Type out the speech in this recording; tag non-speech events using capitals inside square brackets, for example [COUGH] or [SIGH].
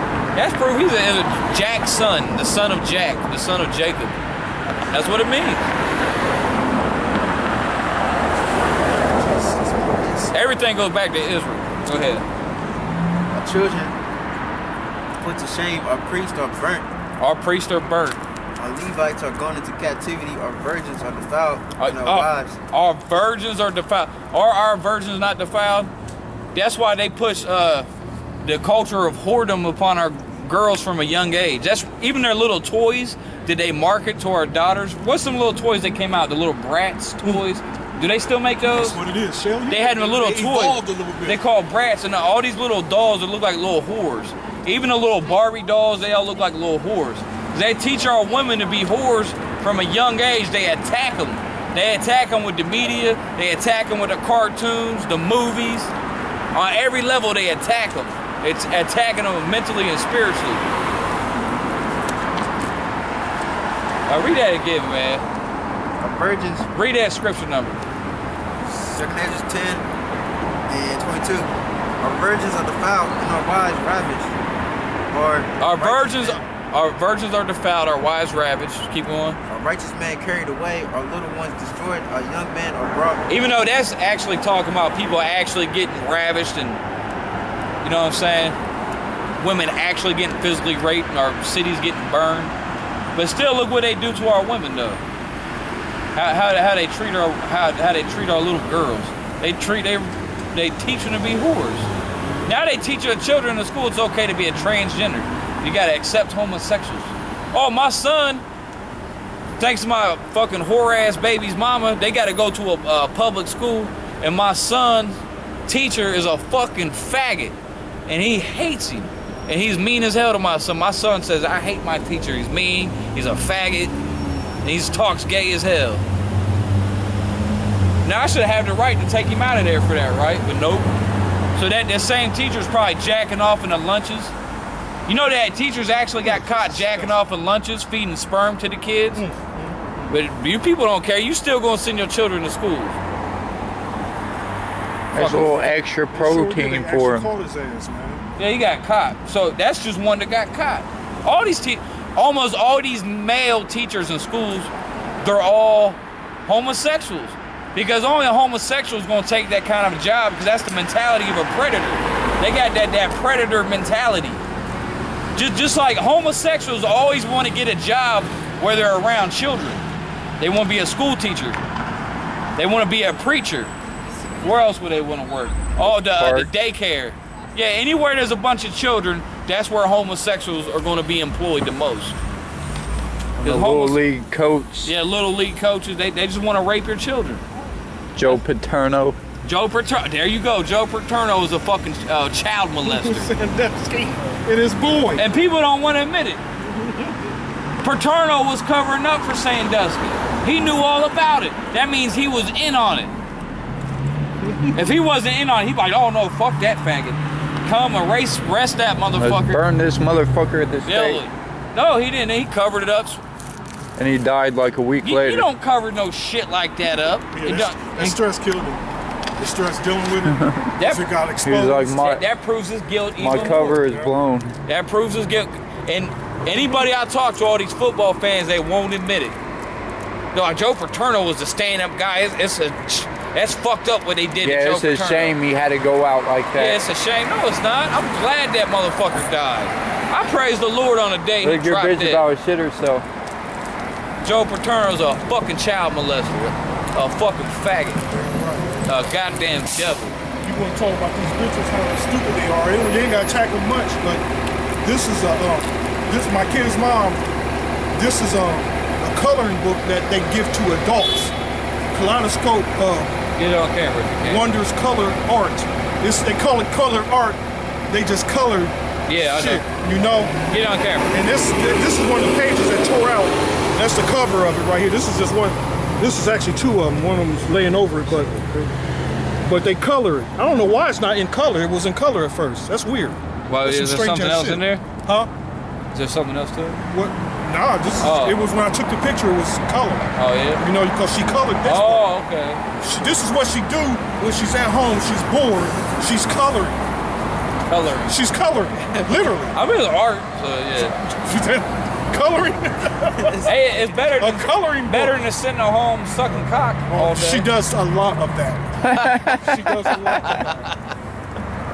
That's proof he's a, Jack's son, the son of Jack, the son of Jacob. That's what it means. Everything goes back to Israel. Go ahead. Our children put to shame, our priests are burnt, Our priests are burnt. our Levites are gone into captivity, our virgins are defiled, and our Uh, wives. Our virgins are defiled. Are our virgins not defiled? That's why they push uh, the culture of whoredom upon our girls from a young age. That's even their little toys. Did they market to our daughters? What's some little toys that came out? The little Bratz hmm. toys. Do they still make those? That's what it is, Shell. They had them a little they toy. a little. They call Bratz, and all these little dolls that look like little whores. Even the little Barbie dolls, they all look like little whores. They teach our women to be whores from a young age. They attack them. They attack them with the media. They attack them with the cartoons, the movies. On every level, they attack them. It's attacking them mentally and spiritually. Uh, read that again, man. A virgin's Read that scripture number. Second Ezra 10 and 22. Our virgins are defiled and our wives ravished. Or Our virgins, men- our virgins are defiled. Our wives ravaged. Keep going. Our righteous man carried away, our little ones destroyed, our young men are brought. Even though that's actually talking about people actually getting ravished and, you know what I'm saying? Women actually getting physically raped and our cities getting burned. But still, look what they do to our women, though. How, how, how they treat our how, how they treat our little girls. They treat they they teach them to be whores. Now they teach your children in school it's okay to be a transgender. You gotta accept homosexuals. Oh, my son thanks to my fucking whore ass baby's mama, they got to go to a, a public school, and my son's teacher is a fucking faggot, and he hates him, and he's mean as hell to my son. My son says, "I hate my teacher. He's mean. He's a faggot. And he talks gay as hell." Now I should have the right to take him out of there for that, right? But nope. So that that same teacher's probably jacking off in the lunches. You know that teachers actually got caught jacking off in lunches, feeding sperm to the kids. Mm, mm, mm. But you people don't care. You still gonna send your children to school. That's a little extra protein for him. Ass. Yeah, he got caught. So that's just one that got caught. All these te- almost all these male teachers in schools, they're all homosexuals. Because only a homosexual is gonna take that kind of a job because that's the mentality of a predator. They got that that predator mentality. Just just like homosexuals always want to get a job where they're around children. They want to be a school teacher. They want to be a preacher. Where else would they want to work? Oh, the, uh, the daycare. Yeah, anywhere there's a bunch of children, that's where homosexuals are going to be employed the most. The 'Cause little league coach, Yeah, little league coaches, they, they just want to rape your children. Joe Paterno. Joe Paterno, there you go. Joe Paterno is a fucking uh, child molester. [LAUGHS] Sandusky and his boy. and people don't want to admit it. Paterno was covering up for Sandusky. He knew all about it. That means he was in on it. If he wasn't in on it, he'd be like, oh no, fuck that faggot. Come erase, rest that Let's motherfucker. burn this motherfucker at this Really. stake. No, he didn't. He covered it up. And he died like a week You, later. you don't cover no shit like that up. Yeah, that, that stress killed him. The stress dealing with it. [LAUGHS] That- it got exposed. was like, my, that, that proves his guilt. my cover more. is blown. That proves his guilt. And anybody I talk to, all these football fans, they won't admit it. No, Joe Paterno was a stand-up guy. It's, it's a that's fucked up what they did to Yeah, it's a Paterno. shame he had to go out like that. Yeah, it's a shame. No, it's not. I'm glad that motherfucker died. I praise the Lord on the day he Look, your dropped bitch dead. about shit herself. Joe Paterno's a fucking child molester, a fucking faggot, a goddamn devil. you want to talk about these bitches how stupid they are. They, they ain't got to attack them much, but this is a uh, this my kid's mom. This is a, a coloring book that they give to adults. Kaleidoscope uh, Get it on camera if you can. wonders color art. It's they call it color art. They just color Yeah, I shit, know. you know. Get on camera. And this this is one of the pages that tore out. That's the cover of it right here. This is just one. This is actually two of them. One of them's laying over it, but but they color it. I don't know why it's not in color. It was in color at first. That's weird. Well, That's is there something else shit. in there? Huh? Is there something else to it? What? Nah, this is, Oh. it was when I took the picture. It was color. Oh yeah. You know, because she colored this. Oh, one. Oh okay. She, this is what she do when she's at home. She's bored. She's coloring. Coloring. She's coloring. Literally. [LAUGHS] I mean, it's art. So yeah. She's [LAUGHS] coloring. [LAUGHS] Hey, it's better. a Than, coloring better book. than sitting at home sucking cock all oh, day. She does a lot of that. she does a lot of that.